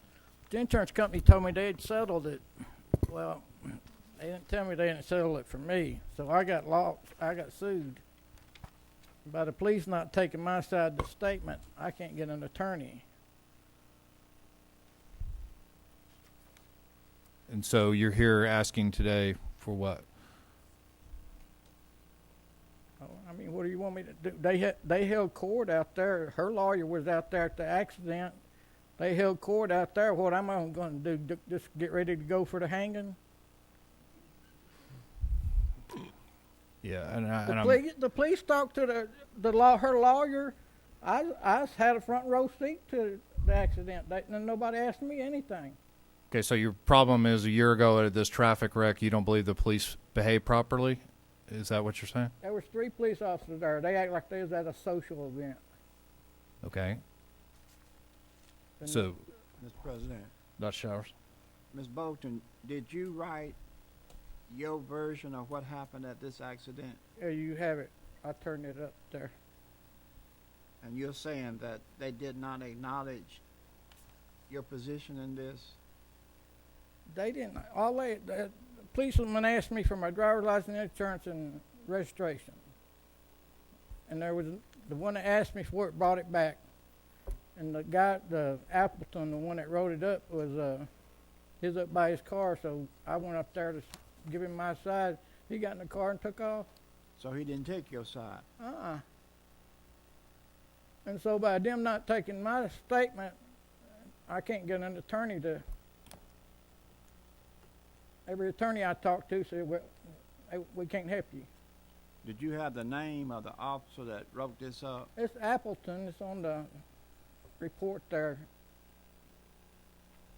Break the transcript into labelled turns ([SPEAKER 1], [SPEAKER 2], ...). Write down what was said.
[SPEAKER 1] The insurance company told me they had settled it. Well, they didn't tell me they didn't settle it for me, so I got lost. I got sued. By the police not taking my side of the statement, I can't get an attorney.
[SPEAKER 2] And so you're here asking today for what?
[SPEAKER 1] Oh, I mean, what do you want me to do? They had, they held court out there. Her lawyer was out there at the accident. They held court out there. What am I going to do? Ju- Just get ready to go for the hanging?
[SPEAKER 2] Yeah, and, I,
[SPEAKER 1] The,
[SPEAKER 2] and I'm,
[SPEAKER 1] police, the police talked to the the law. Her lawyer. I I had a front row seat to the accident. They, and nobody asked me anything.
[SPEAKER 2] okay. So your problem is a year ago at this traffic wreck, you don't believe the police behaved properly. Is that what you're saying?
[SPEAKER 1] There was three police officers there. They act like they was at a social event.
[SPEAKER 2] Okay.
[SPEAKER 1] And
[SPEAKER 2] So,
[SPEAKER 3] Mr. President,
[SPEAKER 2] Dr. Showers.
[SPEAKER 3] Ms. Bolton, did you write your version of what happened at this accident?
[SPEAKER 1] there you have it. I turned it up there.
[SPEAKER 3] And you're saying that they did not acknowledge your position in this?
[SPEAKER 1] They didn't. All they, the policeman asked me for my driver's license, insurance, and registration. And there was the one that asked me for it brought it back. And the guy, the Appleton, the one that wrote it up, was uh, his up by his car. So I went up there to s- give him my side. He got in the car and took off.
[SPEAKER 3] So he didn't take your side.
[SPEAKER 1] Uh-uh. And so by them not taking my statement, I can't get an attorney to. Every attorney I talked to said, well, eh, we can't help you.
[SPEAKER 3] Did you have the name of the officer that wrote this up?
[SPEAKER 1] It's Appleton, it's on the report there.